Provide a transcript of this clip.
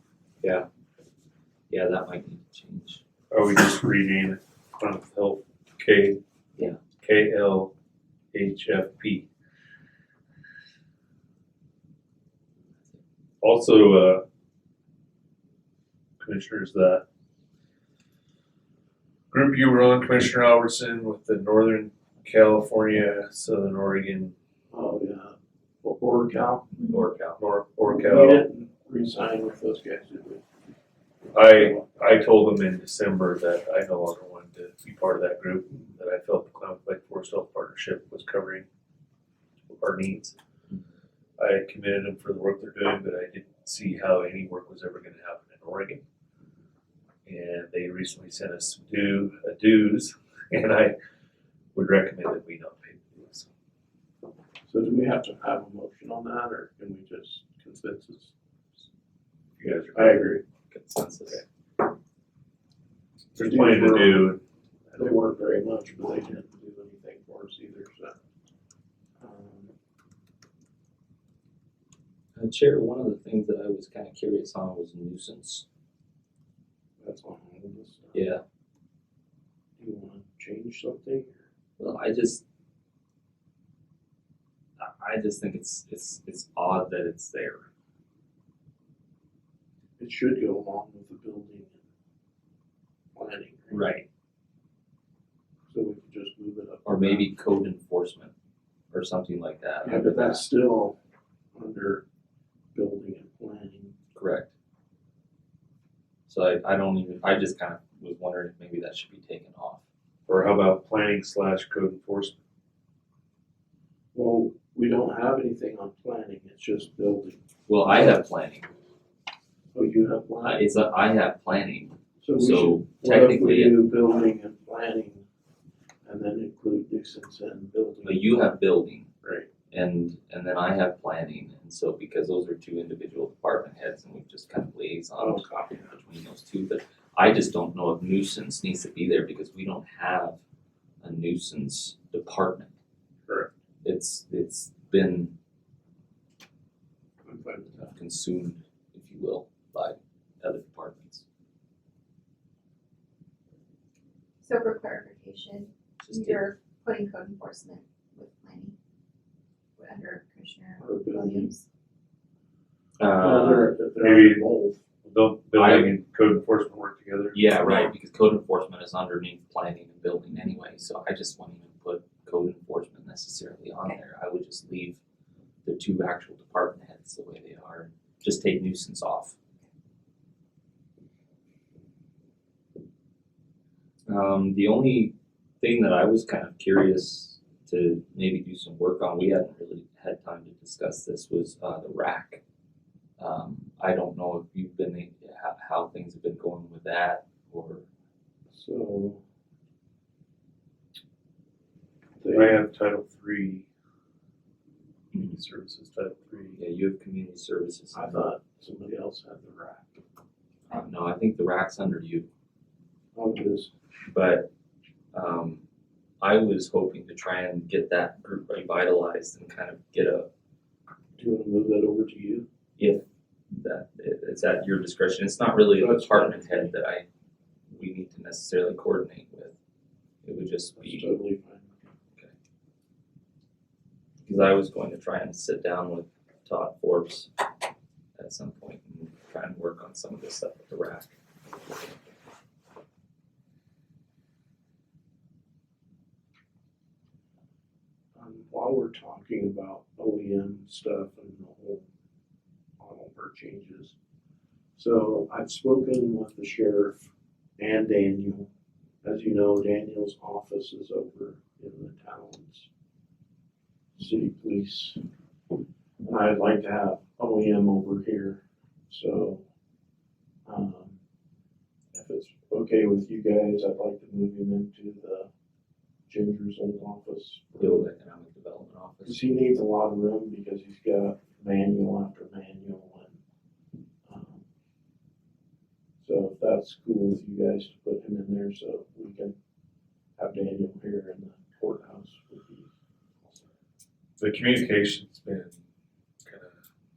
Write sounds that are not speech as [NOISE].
Yeah. Yeah, that might need to change. Or we just rename it Chronic Health K. Yeah. K L H F P. Also, uh, commissioners, that group you were on, Commissioner Albertson, with the Northern California, Southern Oregon, Oh, yeah, well, Border Cal. Norcal. North We Orcal. didn't resign with those guys, did we? I, I told them in December that I no longer wanted to be part of that group, that I felt the Climate Fight Forest Health Partnership was covering our needs. I commended them for the work they're doing, but I didn't see how any work was ever gonna happen in Oregon. And they recently sent us some due, uh, dues, [LAUGHS] and I would recommend that we not pay the dues. So do we have to have a motion on that, or can we just consensus? You guys I are, agree. Consensus. there's plenty to do. They weren't very much, but they didn't do anything for us either, so. um, Uh, Chair, one of the things that I was kind of curious on was nuisance. That's all I have on this. Do Yeah, you wanna change something? well, I just, I, I just think it's, it's, it's odd that it's there. It should go along with the building and planning. Right. So we could just move it up. Or maybe code enforcement or something like that. Yeah, but that's still under building and planning. Correct. So I, I don't even, I just kind of was wondering if maybe that should be taken off. Or how about planning slash code enforcement? Well, we don't have anything on planning, it's just building. Well, I have planning. Oh, you have I- planning? It's a, I have planning, So we should, so what if we technically, do building and planning and then include nuisance and building? but you have building. Right. And, and then I have planning, and so because those are two individual department heads and we've just kind of I'll liaisoned copy that. between those two, but I just don't know if nuisance needs to be there because we don't have a nuisance department. Correct. It's, it's been I'm fine with that. consumed, if you will, by other departments. So for clarification, Just to- you're putting code enforcement with planning under Commissioner Or building. Williams. Well, Uh, they're, they're maybe- both. Don't building and code enforcement work together? yeah, right, because code enforcement is underneath planning and building anyway, so I just wouldn't even put code enforcement necessarily on there. I would just leave the two actual department heads the way they are, just take nuisance off. Um, the only thing that I was kind of curious to maybe do some work on, we hadn't really had time to discuss this, was, uh, the rack. Um, I don't know if you've been, how, how things have been going with that, or, So. I They, have Title Three, Community Services Title Three. yeah, you have community services. I thought somebody else had the rack. Uh, No, I think the rack's under you, Oh, it is. but, um, I was hoping to try and get that group revitalized and kind of get a, Do you wanna move that over to you? that, it- it's at your discretion, it's not really a That's fine. department head that I, we need to necessarily coordinate with. It would just That's be, totally fine. because I was going to try and sit down with Todd Forbes at some point and try and work on some of this stuff with the rack. Um, while we're talking about OEM stuff and the whole Oliver changes. So I've spoken with the sheriff and Daniel. As you know, Daniel's office is over in the town's city police. And I'd like to have OEM over here, so, um, if it's okay with you guys, I'd like to move him into the Ginger's old office. Build Economic Development Office. Cause he needs a lot of room because he's got manual after manual and, um, so if that's cool with you guys to put him in there so we can have Daniel here in the courthouse would be awesome. The communication's been